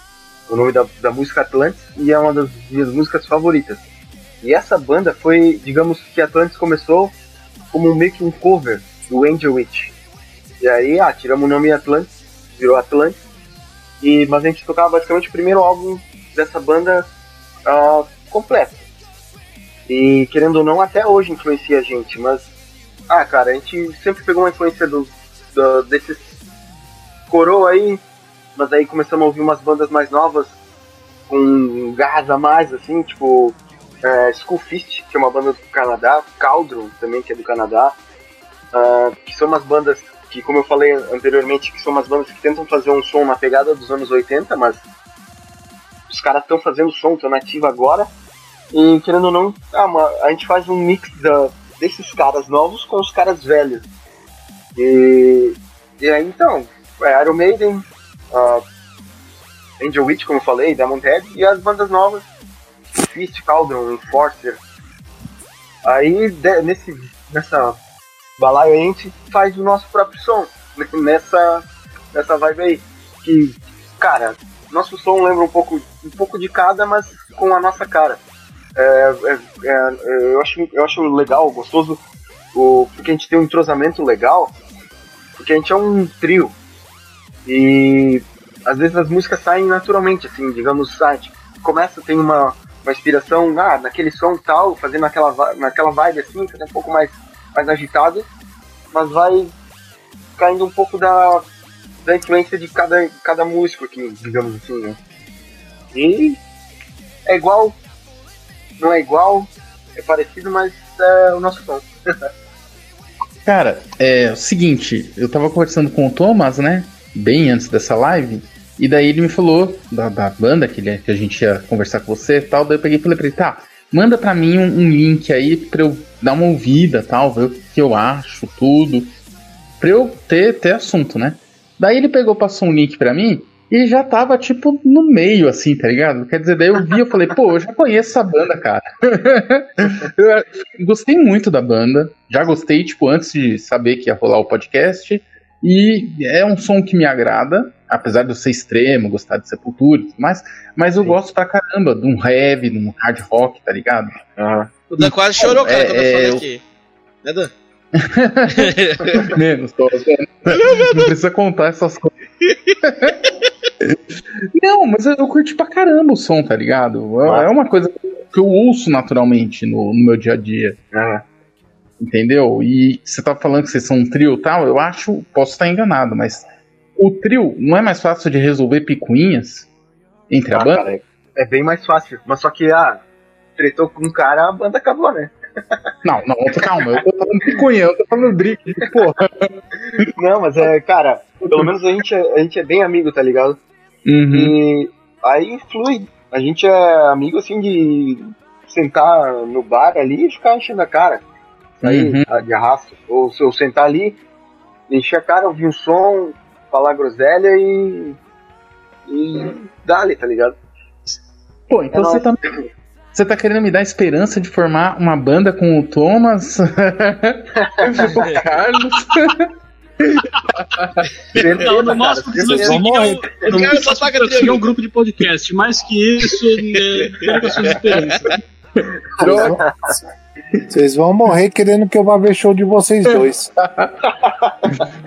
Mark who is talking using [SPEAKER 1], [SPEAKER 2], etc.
[SPEAKER 1] O nome da, da música Atlantis e é uma das minhas músicas favoritas. E essa banda foi, digamos que Atlantis começou como meio que um cover do Angel Witch. E aí, ah, tiramos o nome Atlantis, virou Atlantis. E, mas a gente tocava basicamente o primeiro álbum dessa banda ah, completo. E querendo ou não, até hoje influencia a gente, mas. Ah, cara, a gente sempre pegou uma influência do, do- desses coroa aí, mas aí começamos a ouvir umas bandas mais novas, com gás a mais, assim, tipo é, que é uma banda do Canadá, Cauldron também, que é do Canadá, ah, que são umas bandas que, como eu falei anteriormente, que são umas bandas que tentam fazer um som na pegada dos anos 80, mas os caras estão fazendo som, estão agora, e querendo ou não, ah, uma- a gente faz um mix da- desses caras novos com os caras velhos. E, e aí então, é, Iron Maiden, ah, Angel Witch, como eu falei, Diamond Head, e as bandas novas, Fist, Cauldron, Enforcer. Aí de- nesse, nessa balaio a gente faz o nosso próprio som, nessa, nessa vibe aí. Que, cara, nosso som lembra um pouco, um pouco de cada, mas com a nossa cara. É, é, é, eu, acho, eu acho legal, gostoso, o, porque a gente tem um entrosamento legal, porque a gente é um trio. E às vezes as músicas saem naturalmente, assim, digamos, ah, tipo, começa, tem uma, uma inspiração, ah, naquele som tal, fazendo aquela, naquela vibe assim, é um pouco mais, mais agitado, mas vai caindo um pouco da, da influência de cada, cada músico aqui, digamos assim, né? E é igual, não é igual, é parecido, mas é o nosso som.
[SPEAKER 2] Cara, é o seguinte, eu tava conversando com o Thomas, né? Bem antes dessa live. E daí ele me falou da, da banda que, ele, que a gente ia conversar com você e tal. Daí eu peguei e falei pra ele, tá, manda pra mim um, um link aí pra eu dar uma ouvida tal, ver o que eu acho, tudo. Pra eu ter, ter assunto, né? Daí ele pegou, passou um link pra mim e já tava, tipo, no meio, assim, tá ligado? Quer dizer, daí eu vi, eu falei, pô, eu já conheço essa banda, cara. eu gostei muito da banda. Já gostei, tipo, antes de saber que ia rolar o podcast. E é um som que me agrada, apesar de eu ser extremo, gostar de Sepultura e tudo mais. Mas eu gosto pra caramba de um heavy, de um hard rock, tá ligado?
[SPEAKER 3] O Dan quase chorou, cara,
[SPEAKER 2] É,
[SPEAKER 3] quando eu
[SPEAKER 2] é,
[SPEAKER 3] falei
[SPEAKER 2] eu-
[SPEAKER 3] aqui. Né, Dan?
[SPEAKER 2] Menos, tô Não precisa contar essas coisas. Não, mas eu, eu curti pra caramba o som, tá ligado? É, é uma coisa que eu ouço naturalmente no, no meu dia a dia.
[SPEAKER 1] Ah,
[SPEAKER 2] Entendeu? E você tá falando que vocês são um trio e tal, eu acho, posso estar enganado, mas o trio não é mais fácil de resolver picuinhas entre a
[SPEAKER 1] ah,
[SPEAKER 2] banda?
[SPEAKER 1] cara, é, é bem mais fácil, mas só que, ah, tretou com um cara, a banda acabou, né?
[SPEAKER 2] Não, não, calma, eu tô falando picuinha, eu tô falando drink, porra.
[SPEAKER 1] Não, mas é, cara, pelo menos a gente, é, a gente é bem amigo, tá ligado?
[SPEAKER 2] Uhum.
[SPEAKER 1] E aí flui. A gente é amigo assim de sentar no bar ali e ficar enchendo a cara. Sair
[SPEAKER 2] Uhum.
[SPEAKER 1] de arrasto. Ou se eu sentar ali, encher a cara, ouvir um som, falar groselha e. E dali, tá ligado?
[SPEAKER 2] Pô, então
[SPEAKER 1] É
[SPEAKER 2] você tá, você tá querendo me dar esperança de formar uma banda com o Thomas, o Carlos.
[SPEAKER 4] Não, no nosso
[SPEAKER 1] cara,
[SPEAKER 5] Vocês vão morrer.
[SPEAKER 4] no
[SPEAKER 3] Cara,
[SPEAKER 4] nosso
[SPEAKER 3] só paga
[SPEAKER 4] conseguir
[SPEAKER 3] triângulo.
[SPEAKER 4] um grupo de podcast. Mais que isso, né, perca suas esperanças.
[SPEAKER 5] Vocês vão, vocês vão morrer querendo que eu vá ver show de vocês dois.